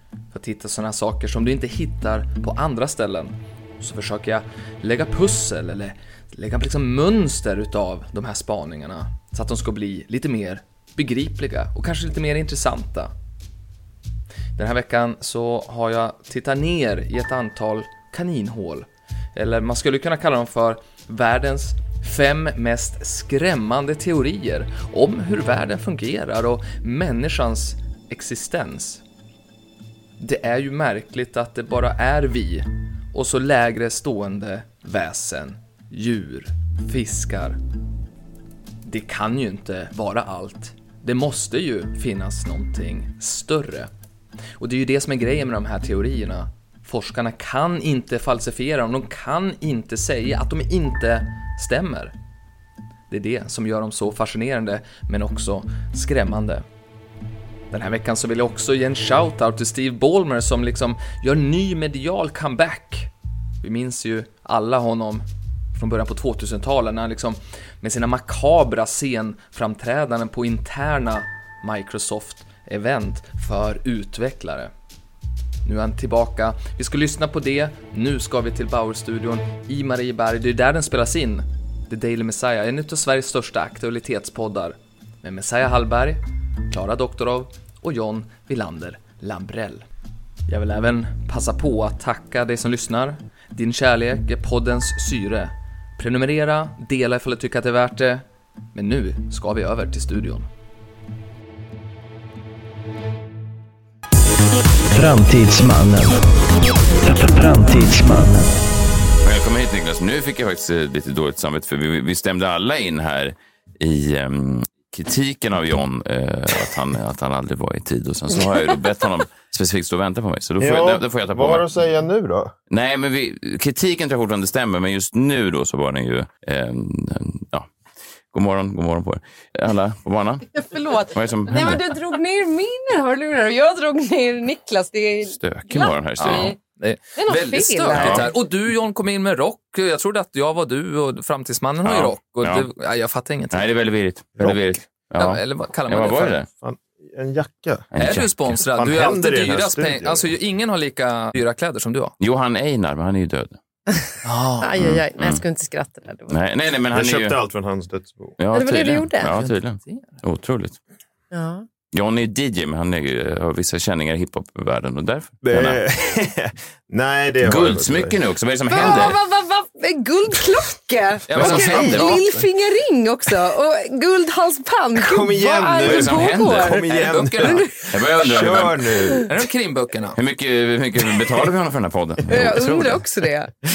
för att hitta sådana saker som du inte hittar på andra ställen. Så försöker jag lägga pussel eller lägga liksom mönster utav de här spaningarna så att de ska bli lite mer begripliga och kanske lite mer intressanta. Den här veckan så har jag tittat ner i ett antal kaninhål. Eller man skulle kunna kalla dem för världens fem mest skrämmande teorier om hur världen fungerar och människans existens. Det är ju märkligt att det bara är vi och så lägre stående väsen, djur, fiskar. Det kan ju inte vara allt. Det måste ju finnas någonting större. Och det är ju det som är grejen med de här teorierna. Forskarna kan inte falsifiera dem, de kan inte säga att de inte stämmer. Det är det som gör dem så fascinerande, men också skrämmande. Den här veckan så vill jag också ge en shout-out till Steve Ballmer som liksom gör ny medial comeback. Vi minns ju alla honom från början på 2000-talet när han liksom med sina makabra scenframträdanden på interna Microsoft-event för utvecklare. Nu är han tillbaka. Vi ska lyssna på det. Nu ska vi till Bauer-studion i Marieberg. Det är där den spelas in. The Daily Messiah, en av Sveriges största aktualitetspoddar. Med Messiah Hallberg, Klara Doktorov och John Villander Lambrell. Jag vill även passa på att tacka dig som lyssnar. Din kärlek är poddens syre. Prenumerera, dela ifall du tycker att det är värt det. Men nu ska vi över till studion. Framtidsmannen. Framtidsmannen. Välkommen hit Niklas. Nu fick jag faktiskt eh, lite dåligt samvete för vi, vi stämde alla in här i ehm, kritiken av John, eh, att, han, att han aldrig var i tid. Och sen så har jag ju då bett honom specifikt stå och vänta på mig. Så då får, jag, det får jag ta på vad har du mig. att säga nu då? Nej, men vi, kritiken tror jag fortfarande stämmer, men just nu då så var den ju... ehm, ja. God morgon, god morgon på er. Alla på banan? Förlåt. Vad är det som Nej, men händer? du drog ner mina hörlurar och jag drog ner Niklas. Det är... Stökig morgon här i studion. Ja. Det är Det är något väldigt fel stökigt här. här. Och du John kom in med rock. Jag trodde att jag var du och framtidsmannen har ju Ja. rock. Och Ja. du, nej, jag fattar ingenting. Nej, det är väldigt virrigt. Väldigt Rock. virrigt. Ja, Ja. Eller vad kallar Ja, man vad det var för? det? En jacka? Är du sponsrad? Vad Du är alltid händer i den här dyrast pengar. studion? Alltså, ju- ingen har lika dyra kläder som du har. Johan Einar, men han är ju död. Aj, aj, aj. Nej, jag skulle inte skratta. Där. Det var- Mm. Nej, nej, nej men han Jag är ju... köpte allt från hans dödsbo. Ja, det var det du tydligen. gjorde. Ja, tydligen. Otroligt. Ja. John är ju DJ, men han är, ju- har vissa känningar i hiphopvärlden och därför. Det... Nej, det har jag inte. Guldsmycken nu också, vad är det som Va, händer? va, va, va, guldklocka! Ja, vad som Och händer? Lillfingerring också. Och guldhalsband. Gud, Kom igen vad är nu. Vad är det som pågår? händer? Kom igen. Är det böckerna? Jag börjar undra, Kör nu! Är det krimböckerna? hur mycket, hur mycket betalar vi honom för den här podden? Det är Jag otroligt. undrar också det.